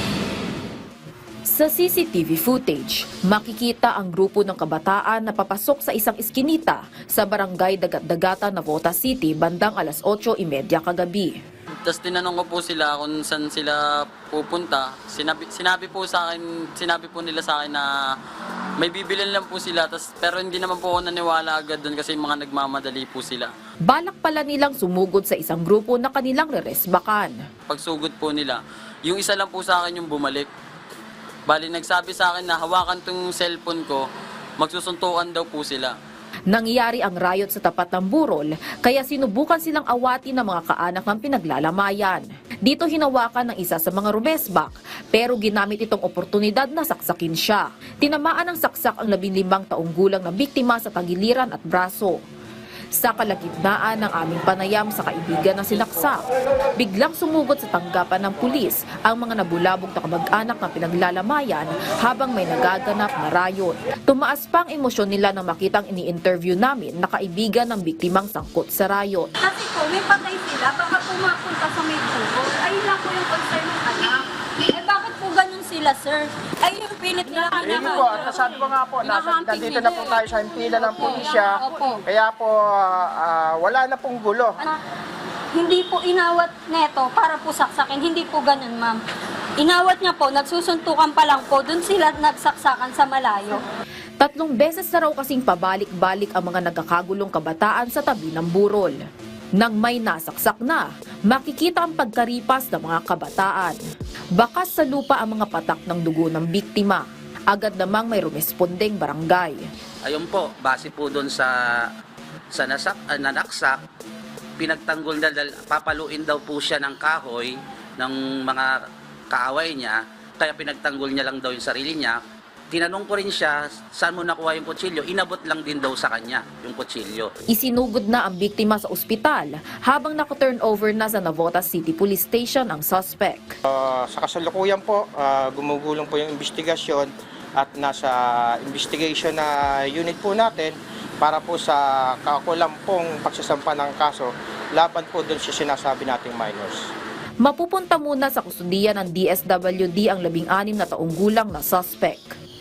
Sa CCTV footage, makikita ang grupo ng kabataan na papasok sa isang iskinita sa barangay Dagat-Dagata, Navota City bandang alas 8.30 kagabi. Tapos tinanong ko po sila kung saan sila pupunta. Sinabi, sinabi po sa akin, sinabi po nila sa akin na may bibilin lang po sila. Tas, pero hindi naman po ako naniwala agad doon kasi mga nagmamadali po sila. Balak pala nilang sumugod sa isang grupo na kanilang reresbakan. Pagsugod po nila, yung isa lang po sa akin yung bumalik. Bali, nagsabi sa akin na hawakan tong cellphone ko, magsusuntukan daw po sila. Nangyari ang riot sa tapat ng burol, kaya sinubukan silang awati ng mga kaanak ng pinaglalamayan. Dito hinawakan ng isa sa mga rumesbak, pero ginamit itong oportunidad na saksakin siya. Tinamaan ng saksak ang 15 taong gulang na biktima sa tagiliran at braso. Sa kalagitnaan ng aming panayam sa kaibigan na sinaksak, biglang sumugod sa tanggapan ng pulis ang mga nabulabog na kamag-anak na pinaglalamayan habang may nagaganap na riot. Tumaas pa ang emosyon nila nang makitang ini-interview namin na kaibigan ng biktimang sangkot sa riot. Kasi po, may patay sila, baka pumapunta sa may tubo. Ayun lang po yung concern ng anak. Eh bakit po ganun sila, sir? Ay yung pilit nila Yun po, at nasabi ko nga po, nasa, nandito na po tayo sa impila ng pulisya. Opo. Kaya po, ah, wala na pong gulo. Hindi po inawat neto para po saksakin. Hindi po ganun, ma'am. Inawat niya po, nagsusuntukan pa lang po, dun sila nagsaksakan sa malayo. Tatlong beses na raw kasing pabalik-balik ang mga nagkakagulong kabataan sa tabi ng burol. Nang may nasaksak na, makikita ang pagkaripas ng mga kabataan. Bakas sa lupa ang mga patak ng dugo ng biktima. Agad namang may rumespondeng barangay. Ayun po, base po doon sa sa nasak, ah, nanaksak, pinagtanggol na papaluin daw po siya ng kahoy ng mga kaaway niya, kaya pinagtanggol niya lang daw yung sarili niya. Tinanong ko rin siya, saan mo nakuha yung kutsilyo? Inabot lang din daw sa kanya yung kutsilyo. Isinugod na ang biktima sa ospital habang naka-turn over na sa Navotas City Police Station ang suspect. Ah, sa kasalukuyan po, ah, gumugulong po yung investigasyon at nasa investigation na unit po natin para po sa kakulampong pagsasampa ng kaso laban po doon sa sinasabi nating minors. Mapupunta muna sa kustudiya ng DSWD ang labing-anim na taong gulang na suspect.